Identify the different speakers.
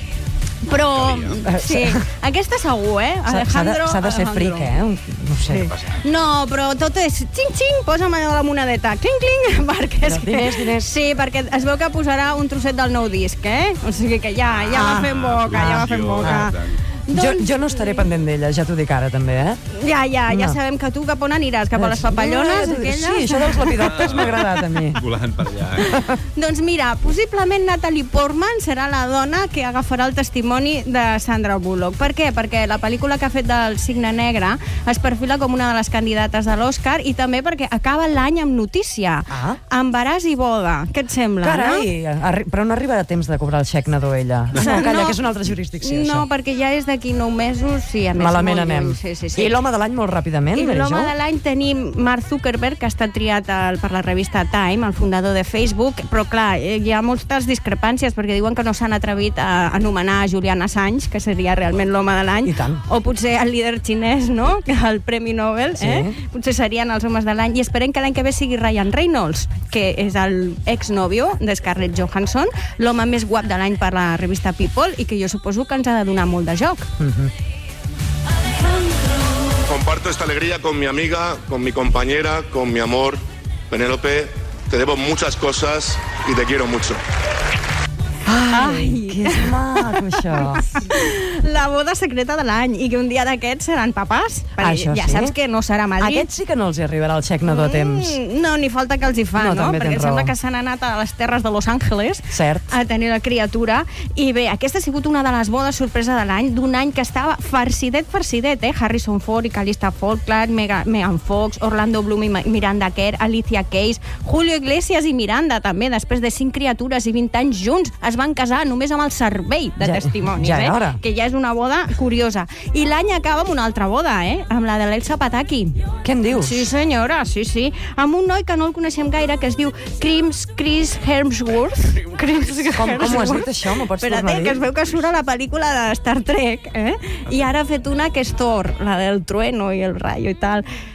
Speaker 1: Però, eh,
Speaker 2: Calia.
Speaker 1: sí, aquesta segur,
Speaker 2: Eh,
Speaker 1: eh?
Speaker 2: S'ha- s'ha de-
Speaker 1: Alejandro...
Speaker 2: S'ha de, ser fric,
Speaker 1: Alejandro.
Speaker 2: eh? Un- No ho sé.
Speaker 1: No, però tot és xing-xing, posa'm allò de la monedeta, cling-cling, perquè... És
Speaker 2: Però diners, diners.
Speaker 1: Sí, perquè es veu que posarà un trosset del nou disc, eh? O sigui que ja, ja va fent boca, ja va fent boca.
Speaker 3: Ah.
Speaker 2: Jo,
Speaker 1: Doncs-
Speaker 2: jo no estaré pendent d'ella, ja t'ho dic ara, també, eh?
Speaker 1: Ja, ja, ja
Speaker 2: No. Eh,
Speaker 1: sabem que tu cap on aniràs, cap a les
Speaker 2: No, ja
Speaker 1: papallones,
Speaker 2: t'ho dic.
Speaker 1: aquelles?
Speaker 2: Sí, això dels lapidoptes m'ha agradat a mi.
Speaker 3: ah. Volant per allà.
Speaker 1: Doncs mira, possiblement Natalie Portman serà la dona que agafarà el testimoni de Sandra Bullock. Per què? Perquè la pel·lícula que ha fet del Signe Negre es perfila com una de les candidates de l'Oscar i també perquè acaba l'any amb notícia.
Speaker 2: Ah.
Speaker 1: Embaràs i boda. Què et sembla? no?
Speaker 2: Carai, arri- però no arriba a temps de cobrar el xec nadó ella. No, calla, que és una altra jurisdicció,
Speaker 1: No,
Speaker 2: això.
Speaker 1: perquè ja és d'aquí nou mesos, sí, a més,
Speaker 2: Malament
Speaker 1: molt lluny.
Speaker 2: anem.
Speaker 1: Sí, sí, sí.
Speaker 2: I l'home de l'any molt ràpidament,
Speaker 1: I
Speaker 2: Mary Jo?
Speaker 1: l'home de l'any tenim Mark Zuckerberg, que ha estat triat el, per la revista Time, el fundador de Facebook, però clar, eh, hi ha moltes discrepàncies perquè diuen que no s'han atrevit a anomenar Julian Assange, que seria realment l'home de l'any,
Speaker 2: I tant.
Speaker 1: o potser el líder xinès, no?, que el Premi Nobel,
Speaker 2: Sí.
Speaker 1: eh? potser serien els homes de l'any, i esperem que l'any que ve sigui Ryan Reynolds, que és el exnòvio de Scarlett Johansson, l'home més guap de l'any per la revista People, i que jo suposo que ens ha de donar molt de joc.
Speaker 4: Comparto esta alegría con mi amiga, con mi compañera, con mi amor. Penélope, te debo muchas cosas y te quiero mucho.
Speaker 2: Ai, que és maco, això.
Speaker 1: La boda secreta de l'any i que un dia d'aquests seran papàs. Perquè
Speaker 2: Això
Speaker 1: ja
Speaker 2: sí.
Speaker 1: saps que no serà a Madrid.
Speaker 2: Aquests sí que no els hi arribarà el xec nadó a temps.
Speaker 1: Mm, no, ni falta que els hi fa,
Speaker 2: No,
Speaker 1: no?
Speaker 2: també
Speaker 1: Perquè
Speaker 2: tens
Speaker 1: sembla
Speaker 2: raó.
Speaker 1: que s'han anat a les terres de Los Angeles
Speaker 2: Cert.
Speaker 1: a tenir la criatura. I bé, aquesta ha sigut una de les bodes sorpresa de l'any, d'un any que estava farcidet, farcidet, eh? Harrison Ford i Calista Faulkner, Mega- Megan Fox, Orlando Bloom i Ma- Miranda Kerr, Alicia Keys, Julio Iglesias i Miranda, també, després de cinc criatures i 20 anys junts, es van casar només amb el servei de
Speaker 2: Ja-
Speaker 1: testimonis,
Speaker 2: ja era
Speaker 1: eh?
Speaker 2: hora.
Speaker 1: Que ja és una boda curiosa. I l'any acaba amb una altra boda, eh? Amb la de l'Elsa Pataki.
Speaker 2: Què en dius?
Speaker 1: Sí, senyora, sí, sí. Amb un noi que no el coneixem gaire, que es diu Crims Chris Hemsworth. Crims
Speaker 2: Com- com ho has dit, això? M'ho pots tornar a dir?
Speaker 1: que es veu que surt a la pel·lícula de Star Trek, eh? I ara ha fet una que és Thor, la del trueno i el rayo i tal.